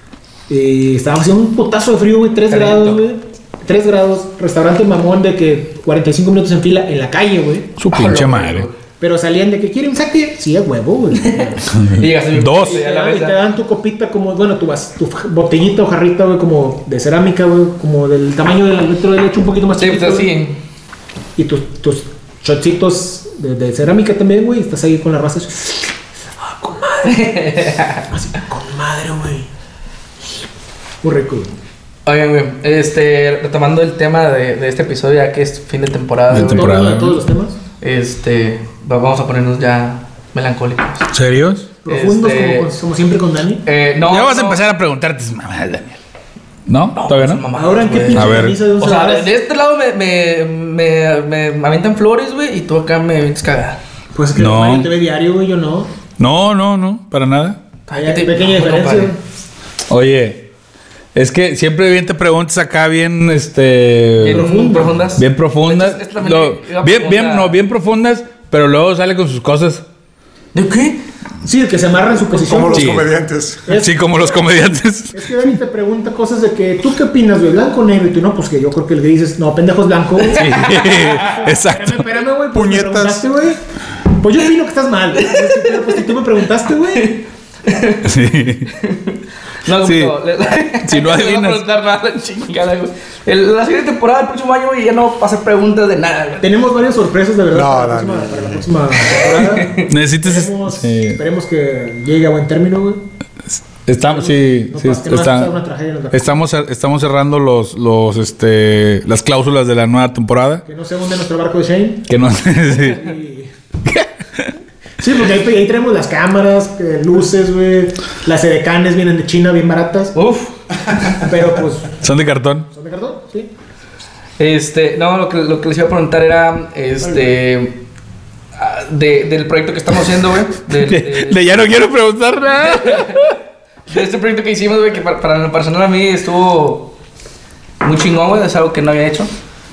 Y estaba haciendo un potazo de frío, güey, 3 Calientito. grados, güey. 3 grados, restaurante mamón de que 45 minutos en fila en la calle, güey. Su Ah, pinche lo- madre. Pero salían de que quieren un saque. Sí, a huevo, güey. Y llegaste bien- Dos. Y Sí, te a la dan- y mesa. te dan tu copita como, bueno, tu, vas- tu botellita o jarrita, güey, como de cerámica, güey, como del tamaño del litro de leche, un poquito más Sí, pues chiquito, güey. así. Y tus, tus chochitos de, de cerámica también, güey. y Estás ahí con las razas. Ah, con madre. Así, con madre, güey. Muy rico, güey. Oigan, güey, este, retomando el tema de, de este episodio, ya que es fin de temporada, De güey, temporada. Todo, todos los temas. este, va- vamos a ponernos ya melancólicos. ¿Serios? Profundos Este- como, como siempre con Dani. Eh, no, ya vas a no. empezar a preguntarte tus mamadas, Daniel. ¿No? No, ¿Todavía son no? mamadas, Ahora en qué güey. pinche A ver. camisa de un O sea, de, Sabadell? de este lado me, me, me, me, me aventan flores, güey, y tú acá me vienes cagada. Pues que No. Mario te ve diario, güey, yo no. No, no, no, para nada. Hay Cállate, pequeña no, diferencia. compadre. güey. Oye, es que siempre bien te preguntas acá bien, este, Bien bien, Profundo. profundas. profundas, De hecho, esta también Lo- iba bien, bien, profunda. no, bien profundas, pero luego sale con sus cosas, ¿De qué? Sí, el que se amarra en su posición. Como los Sí. comediantes. Es- sí, como los comediantes. Es que Dani te pregunta cosas de que tú qué opinas, güey, blanco o negro. Y tú no, pues que yo creo que el gris es, no, pendejo es blanco. güey. Sí, Espérame, exacto. espérame, güey. Pues Puñetas. Me preguntaste, güey. Pues yo opino que estás mal. güey. Es que, Pero pues si tú me preguntaste, güey. Sí. No, Sí. no, le- Si no le voy a adivinas. preguntar nada, chingada, güey. El- La siguiente temporada, el próximo año, güey, ya no va a hacer preguntas de nada, güey. Tenemos varias sorpresas, de verdad, No, para, la no, próxima, no, para la próxima temporada. Necesitas. Esperemos, sí. esperemos que llegue a buen término, güey. Estamos, sí, No sí, pas- que no está- sea una tragedia en los barcos. estamos, estamos cerrando los, los, este, las cláusulas de la nueva temporada. Que no se hunde nuestro barco de Shane. Que no, sí. Y- Sí, porque ahí, ahí tenemos las cámaras, eh, luces, güey. Las edecanes vienen de China, bien baratas. Uf. Pero pues, son de cartón. ¿son de cartón? Sí. Este, no, lo que, lo que les iba a preguntar era, este, de- del proyecto que estamos haciendo, güey. Del- De, del- de ya no quiero preguntar nada. de este proyecto que hicimos, güey, que para, para lo personal a mí estuvo muy chingón, güey, es algo que no había hecho.